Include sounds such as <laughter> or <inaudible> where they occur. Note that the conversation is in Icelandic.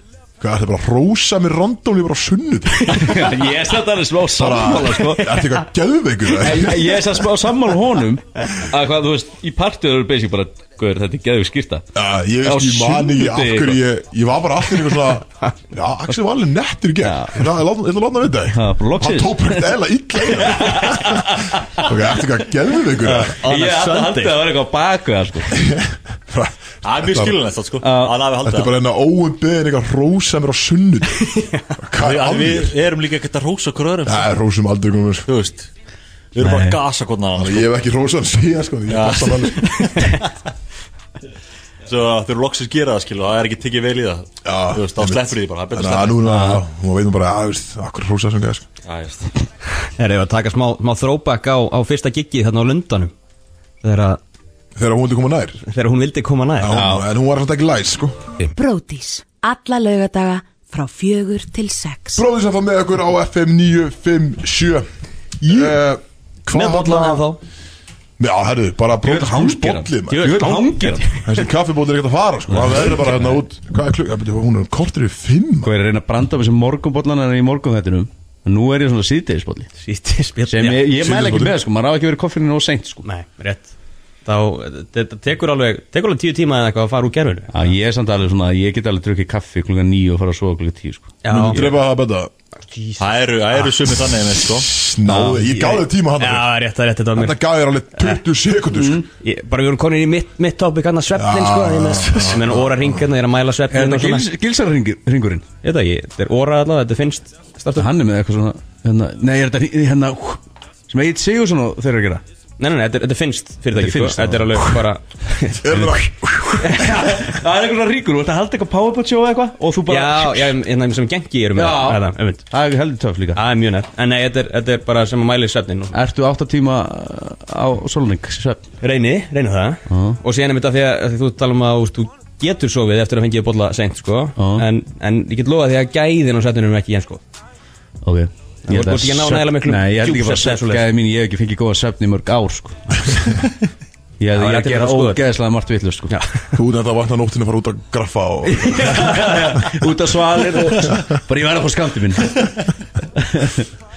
hvað er þetta bara, rósa mér randómli bara á sunnudegi, <laughs> ég er samt alveg smá sammála sko. þetta er eitthvað geðveikur En eða? Ég er samt smá sammála honum Að hvað, þú veist, í partuður eru basic bara Guður, þetta er geðvig skýrta Já, ég Á veist ekki, ég mani ekki af sunnudegi hverju ég, ég var bara allir eitthvað svona <laughs> Já, Axel var alveg nettur ekki Ég ætla ég ætla að láta hann vita það. Já, bara loksins. Hann tók bara eitthvað eða illa í <laughs> það Ok, eftir eitthvað gelðum ykkur Ég er alltaf haldið að það var eitthvað á baku það sko Það er mjög skilunlegt það sko Hann hafi Þetta haldið er bara enna óumbeðin eitthvað rósa mér á sunnut <laughs> Hvað er það að þér? Við erum líka ekkert að rósa kröðurum Það er rósum aldrei komið mér, sko. Þú veist Við erum bara að gasa hvernig hann Ég hef ekki rósað hann síðan sko Ég passa hann <laughs> alveg, sko. Svo að þau eru loksins gera það skilu Það er ekki tekið vel í það Já, Þú veist, þá einmitt. sleppur því bara Það er betur Þannig að núna, hún veitum bara, að veist, akkur rósað sem gæði sko sleppur Þegar ég var að taka smá, smá throwback á, á fyrsta giggi þarna á Lundanum Þegar, að- Þegar hún vildi koma nær Já, þegar hún vildi koma nær En hún var samt ekki læs sko Brótis. Alla laugadaga frá fjögur til sex. Bróðis að það með okkur á FM 957 yeah. uh, Með bollan af þá Já, herru, bara bróðis hans bolli maður. Ég vil hangir hann Þessi kaffibóti er ekkert að fara sko. Það verður bara hérna út Hvað er klukk? Já, byrju, Hún er um kortir yfir fimm maður. Hvað Sko, er að reyna að branda á þessum morgunbollanarinn í morgunþættinum En nú er ég svona síðdegisbolli Sýtti spjall Sem ég, ég mæla ekki Síðdegisbolli. með sko, maður á ekki verið koffinu nóg seint sko Nei, rétt Þá, þetta tekur alveg, tekur alveg tíu tíma eða eitthvað að fara úr gerfinu Já, ég er samt alveg svona, ég get alveg drukkið kaffi klukka nýju og fara að sofa klukka tíu sko Já, Drepa það betra Það eru, það eru sumið þannig einmitt sko Náði, ég gáði tíma hann já, Mhm. rétt, það er rétt, þetta var mér Þetta gaf ég alveg 20 sekundur sko. ég, Bara við vorum konin í mitt, mitt topic annars svefnin, Já, sko Ég með- ég meina óra ring hérna, ég er að mæla Er svefnin og þetta svona gils, gilsarringurinn? Ég veit ekki, þetta er óra allavega, þetta finnst startup Hann er með eitthvað svona, hérna, nei, er þetta hring- hérna, hú, sem Egil Sigursson og þeir eru að gera Nei, nei, nei, þetta, er- þetta finnst fyrirtæki, Þetta sko finnst, já. Þetta er alveg bara Er það- Það er eitthvað svona ringur, þú ert að halda eitthvað powerpoint show eða eitthvað og <laughs> þú bara Já, já, en það sem gengi eru með Já. það einmitt. Það er heldur töff líka Það er mjög nært En nei, þetta er, þetta er bara sem að mæli svefnin og- Ertu átta tíma uh, á solning, svefn? Reyni, reyni það Og síðan er þetta því að af því þú tala um að úst, þú getur sofið eftir að fengið bolla seint sko. Já. en, en ég get lofað því að gæðin á sætunum er ekki eins sko. Ok Þú ert búin að ná nægilega miklum Nei, ég held ekki bara djúpsvefn eða svefn svoleiðis. Gæði mín, ég hef ekki fengið góða svefn í mörg ár <laughs> sko. Ég hef Já, ég er þetta að er gera bara skoðun. ógeðslega margt vitlu sko. Þú ert að vakna nóttinu að fara út að graffa og Út af svalir og <laughs> <laughs> Bara ég verða på skamti minn